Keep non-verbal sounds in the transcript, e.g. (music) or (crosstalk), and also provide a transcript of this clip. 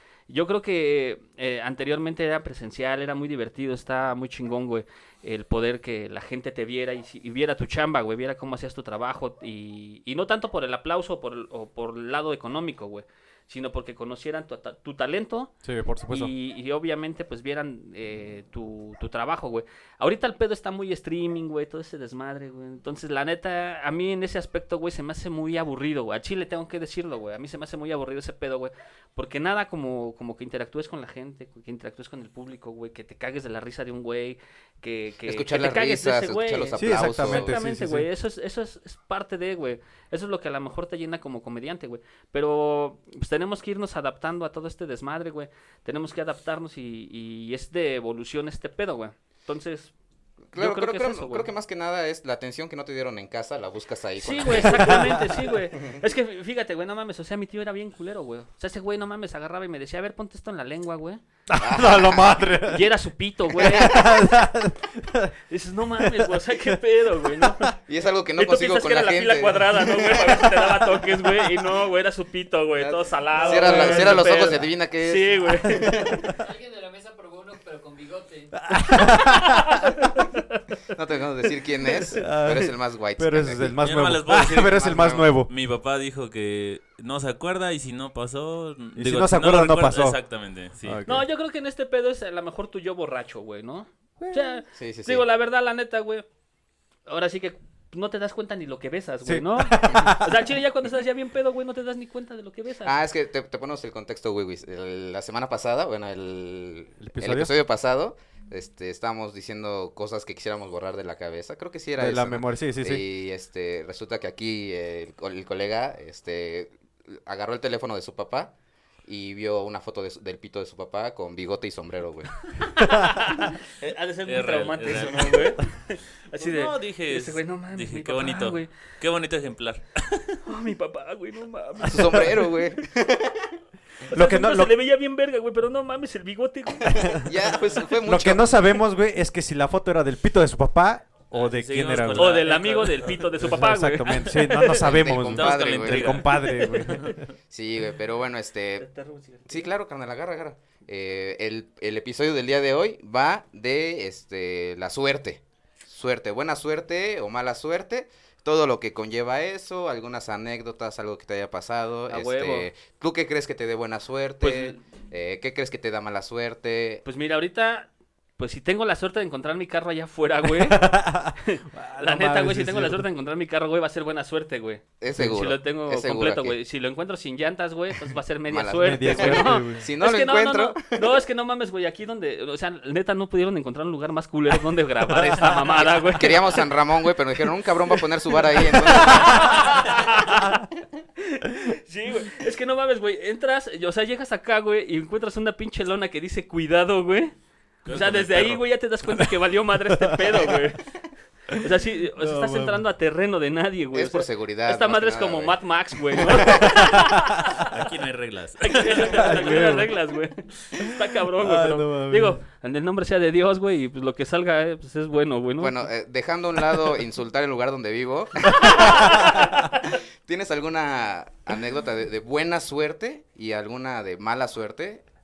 Yo creo que eh, anteriormente era presencial, era muy divertido, estaba muy chingón, güey. El poder que la gente te viera y, si- y viera tu chamba, güey, viera cómo hacías tu trabajo. Y, y no tanto por el aplauso o por, o por el lado económico, güey, sino porque conocieran tu ta- tu talento Sí, por supuesto. (laughs) y, y obviamente, pues vieran eh, tu, tu trabajo, güey. Ahorita el pedo está muy streaming, güey, todo ese desmadre, güey. Entonces, la neta, a mí en ese aspecto, güey, se me hace muy aburrido, güey. A Chile tengo que decirlo, güey. A mí se me hace muy aburrido ese pedo, güey. Porque nada como, como que interactúes con la gente, que interactúes con el público, güey. Que te cagues de la risa de un güey. Que, que, Escuchar que te las cagues de risas, ese güey. escuchar los Sí, aplausos. exactamente. sí, Exactamente, sí. güey. Eso, es, eso es, es parte de, güey. Eso es lo que a lo mejor te llena como comediante, güey. Pero pues, tenemos que irnos adaptando a todo este desmadre, güey. Tenemos que adaptarnos y, y es de evolución este pedo, güey. Entonces, Claro, Yo creo, creo que es creo- eso, güey. creo que más que nada es la atención que no te dieron en casa, la buscas ahí. Sí, con- güey, exactamente, sí, (laughs) güey. Es que fíjate, güey, no mames, o sea, mi tío era bien culero, güey. O sea, ese güey, no mames, agarraba y me decía, a ver, ponte esto en la lengua, güey. ¡A la madre! Y era su pito, güey. (laughs) Dices, no mames, güey, o sea, qué pedo, güey, ¿no? Y es algo que no y tú consigo piensas con que era la la gente. fila cuadrada, ¿no, güey? A ver si (laughs) te daba toques, güey. Y no, güey, era su pito, güey, todo salado. Cierra la- güey, cierra qué los ojos pedo. y adivina qué es. Sí, güey. (laughs) Alguien de la mesa probó uno, pero con bigote. No te vamos a decir quién (laughs) es, pero es el más white. Pero skin es de el aquí. más Yo nuevo. nomás les puedo (laughs) decir pero que es el más más nuevo. Mi papá dijo que no se acuerda y si no pasó. si no se acuerda, lo no recuerda- pasó. Exactamente, sí. Ok. No, yo creo que en este pedo es a lo mejor tu yo borracho, güey, ¿no? O sea, Sí, sí, sí. digo, la verdad, la neta, güey. Ahora sí que no te das cuenta ni lo que besas, güey, Sí. (laughs) ¿no? O sea, al chile, ya cuando estás ya bien pedo, güey, no te das ni cuenta de lo que besas. Ah, es que te, te ponemos el contexto, Wiwis. El- La semana pasada, bueno, el, ¿El episodio? pasado, este, estábamos diciendo cosas que quisiéramos borrar de la cabeza. Creo que sí era De eso, la ¿no? memoria, sí, sí, sí. Y este, resulta que aquí eh, el, co- el colega este, agarró el teléfono de su papá y vio una foto de su- del pito de su papá con bigote y sombrero, (laughs) güey. Eh, ha de ser Es muy real, traumante es eso, real. ¿no, güey? (laughs) Así Pues de. no, dije, ese güey, no mames. dije, mi qué papá, bonito. güey. Qué bonito ejemplar. Oh, mi papá, güey, no mames. Su sombrero, güey. (laughs) O Lo sea, que no, siempre lo- Se le veía bien verga, güey, pero no mames, el bigote, güey. Ya, pues fue mucho. lo que no sabemos, güey, es que si la foto era del pito de su papá o de quién Seguimos era, con güey. O del amigo del pito de su papá, güey. Exactamente, sí, no, no sabemos, Del güey. Estamos con compadre, la güey. Del intriga. compadre, güey. Sí, güey, pero bueno, este, Te robo un cigarro. Sí, claro, carnal, agarra, agarra. Eh, el, el episodio del día de hoy va de este la suerte. Suerte, buena suerte o mala suerte. Todo lo que conlleva eso, algunas anécdotas, algo que te haya pasado. A este, huevo. ¿Tú qué crees que te dé buena suerte? Eh, ¿Qué crees que te da mala suerte? Pues mira, ahorita, pues si tengo la suerte de encontrar mi carro allá afuera, güey. (laughs) Ah, la neta, güey, si tengo la suerte de encontrar mi carro, güey, va a ser buena suerte, güey. Es Si seguro. lo tengo es seguro completo, aquí. güey. Si lo encuentro sin llantas, güey, pues va a ser media Mala suerte, media güey. suerte, No, güey. Si no Es lo que encuentro, No, no, no, es que no mames, güey. Aquí donde, o sea, neta no pudieron encontrar un lugar más culero donde grabar esta mamada, güey. queríamos San Ramón, güey, pero nos dijeron, un cabrón va a poner su bar ahí. entonces, (laughs) Sí, güey. Es que no mames, güey. Entras, y, o sea, llegas acá, güey, y encuentras una pinche lona que dice cuidado, güey. O sea, Con el desde ahí, perro. güey, ya te das cuenta que valió madre este pedo, güey. O sea, sí, o sea, No, estás mames. entrando a terreno de nadie, güey. es o por sea, seguridad. Esta más que madre es nada, como güey. Mad Max, (laughs) güey. ¿no? (laughs) Aquí no hay reglas. las reglas, güey. Está cabrón, güey. Ay, pero, no mames. digo, el nombre sea de Dios, güey, y pues lo que salga eh, pues es bueno, güey, ¿no? Bueno, eh, dejando a un (laughs) lado insultar el lugar donde vivo, (laughs) ¿tienes alguna anécdota de, de buena suerte y alguna de mala suerte?